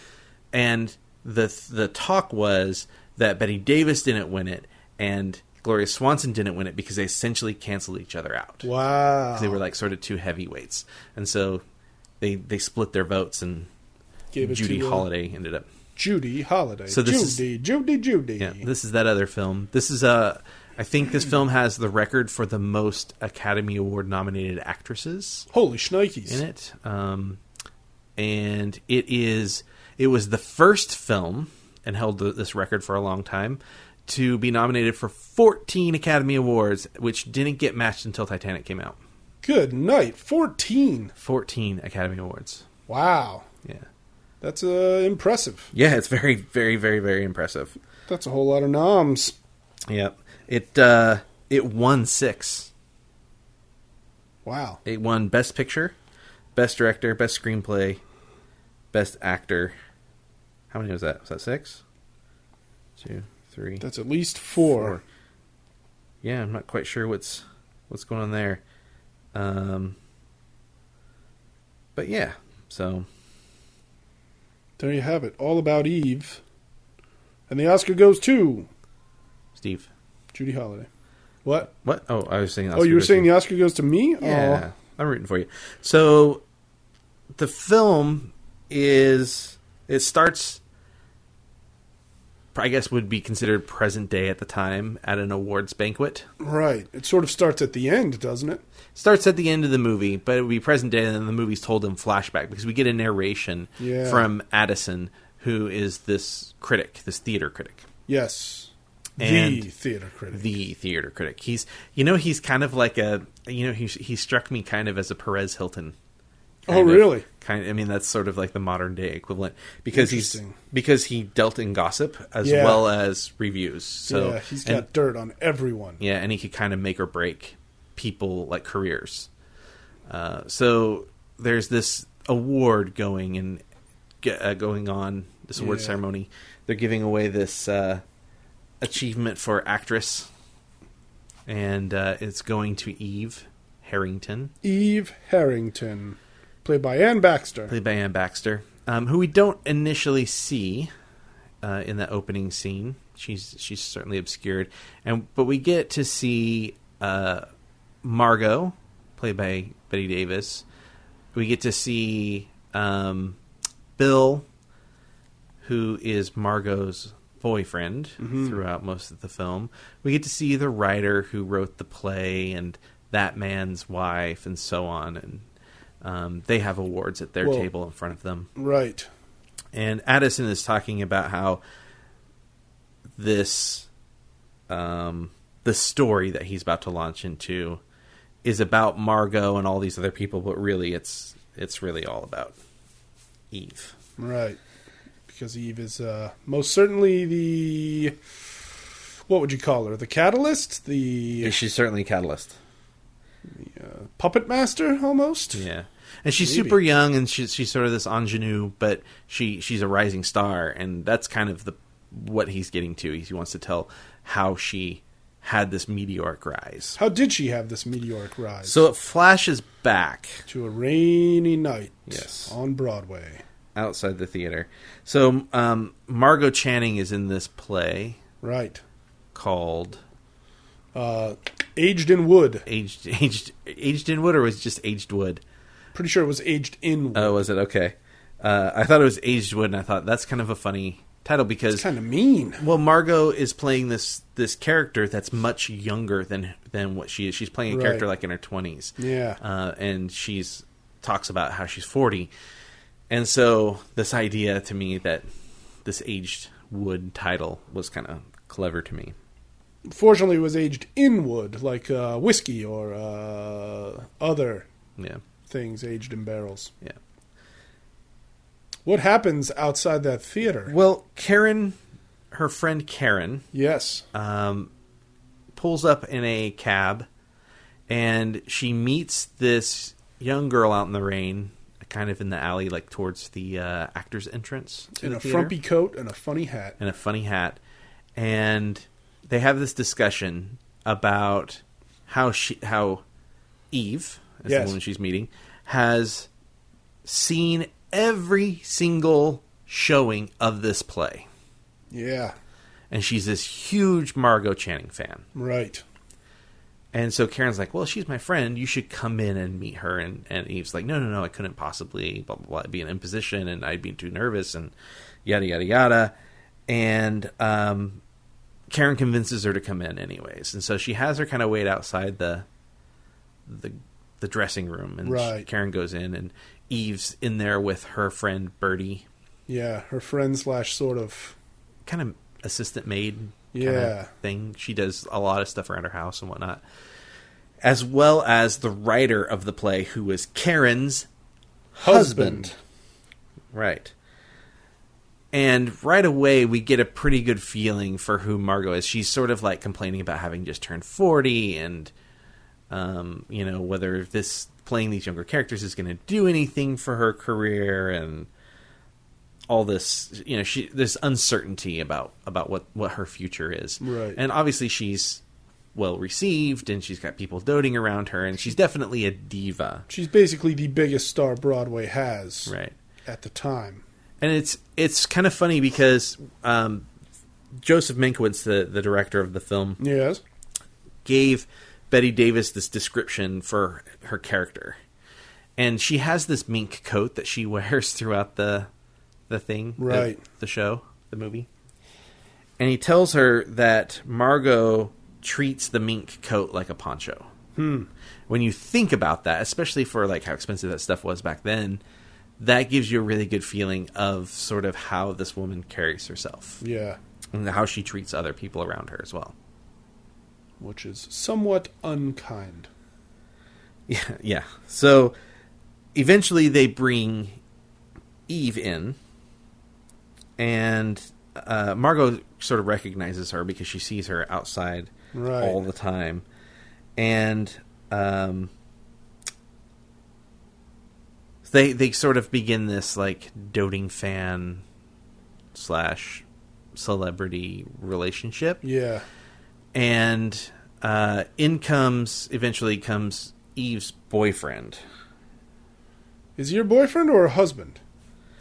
And the, the talk was that Betty Davis didn't win it and Gloria Swanson didn't win it because they essentially canceled each other out. Wow. They were like sort of two heavyweights, and so they they split their votes, and Gave it to uh, Judy you. Holliday ended up. Judy Holiday. So this is- Judy, Judy, Judy. Yeah, this is that other film. This is a. I think this film has the record for the most Academy Award nominated actresses Holy shnikes. in it, um, and it is it was the first film and held th this record for a long time to be nominated for 14 Academy Awards, which didn't get matched until Titanic came out. Good night. 14. 14 Academy Awards. Wow. Yeah. That's uh, impressive. Yeah, it's very, very, very, very impressive. That's a whole lot of noms. Yep. It uh it won six. Wow. It won Best Picture, Best Director, Best Screenplay, Best Actor. How many was that? Was that six? Two, three. That's at least four. Four. Yeah, I'm not quite sure what's what's going on there. Um But yeah. So There you have it. All about Eve. And the Oscar goes to Steve. Judy Holiday. What? What? Oh, I was saying oh, you were saying the Oscar goes to me? Oh. Yeah, I'm rooting for you. So the film is it starts. I guess would be considered present day at the time at an awards banquet. Oh, right. It sort of starts at the end, doesn't it? Starts at the end of the movie, but it would be present day, and then the movie's told in flashback because we get a narration Yeah. from Addison, who is this critic, this theater critic. Yes. And the theater critic. the theater critic. He's you know he's kind of like a you know he he struck me kind of as a Perez Hilton. Oh, Kind of- really? Kind I mean that's sort of like the modern day equivalent because he's Interesting. because he dealt in gossip as Yeah. well as reviews. So yeah, he's got and, dirt on everyone. yeah, and he could kind of make or break people like careers. Uh, so there's this award going and ge- uh, going on this award Yeah. ceremony. They're giving away this uh, achievement for actress, and uh, it's going to Eve Harrington, Eve Harrington, played by Ann Baxter. played by Ann Baxter, um, who we don't initially see uh, in that opening scene. She's she's certainly obscured, and but we get to see uh, Margot, played by Betty Davis. We get to see um, Bill, who is Margot's boyfriend throughout most of the film. We get to see the writer who wrote the play and that man's wife and so on, and um, they have awards at their Well- table in front of them Right. and Addison is talking about how this um the story that he's about to launch into is about Margot and all these other people, but really it's it's really all about Eve. Right. Because Eve is uh, most certainly the what would you call her? The catalyst, the She's certainly a catalyst. puppet master, almost. Yeah. And she's Maybe. super young and she's she's sort of this ingenue, but she she's a rising star and that's kind of the what he's getting to. He wants to tell how she had this meteoric rise. How did she have this meteoric rise? So it flashes back to a rainy night. Yes. On Broadway. outside the theater. So um, Margot Channing is in this play Right. called Uh, Aged in wood. aged aged aged in wood or was it just aged wood? Pretty sure it was aged in wood. Oh, was it okay? Uh, I thought it was aged wood, and I thought that's kind of a funny title because kind of mean. well, Margot is playing this this character that's much younger than than what she is. She's playing a Right. character like in her twenties. Yeah. uh, and she's talks about how she's forty, and so this idea to me that this aged wood title was kind of clever to me. Fortunately, it was aged in wood, like uh, whiskey or uh, other Yeah, things aged in barrels. yeah. What happens outside that theater? Well, Karen, her friend Karen, Yes. pulls up in a cab and she meets this young girl out in the rain kind of in the alley like towards the uh, actor's entrance to in the a theater frumpy coat and a funny hat. and a funny hat and they have this discussion about how she how eve is Yes. the woman she's meeting has seen every single showing of this play Yeah. and she's this huge margot channing fan Right. And so Karen's like, "Well, she's my friend. You should come in and meet her." And and Eve's like, "No, no, no. I couldn't possibly. Blah blah. blah. It'd be an imposition, and I'd be too nervous, and yada yada yada." And um, Karen convinces her to come in anyways, and so she has her kind of wait outside the the the dressing room, and she- Right. Karen goes in, and Eve's in there with her friend Bertie, Yeah. Her friend slash sort of. kind of assistant maid kind Yeah. of thing. She does a lot of stuff around her house and whatnot, as well as the writer of the play, who was Karen's husband. Husband. Right. And right away, we get a pretty good feeling for who Margot is. She's sort of like complaining about having just turned 40 and, um, you know, whether this playing these younger characters is going to do anything for her career and all this, you know, she, this uncertainty about, about what, what her future is. Right. And obviously, she's well received and she's got people doting around her and she's definitely a diva. She's basically the biggest star Broadway has Right. at the time. and it's it's kind of funny because um, Joseph Mankiewicz, the the director of the film, Yes. gave Betty Davis this description for her character, and she has this mink coat that she wears throughout the the thing, the- Right. the show, the movie, and he tells her that Margot treats the mink coat like a poncho. Hmm. When you think about that, especially for like how expensive that stuff was back then, that gives you a really good feeling of sort of how this woman carries herself Yeah. and how she treats other people around her as well. Which is somewhat unkind. Yeah, yeah. So eventually they bring Eve in, and uh, Margot sort of recognizes her because she sees her outside Right. all the time, and um, they they sort of begin this like doting fan slash celebrity relationship Yeah. and uh, in comes eventually comes Eve's boyfriend. Is he your boyfriend or a husband?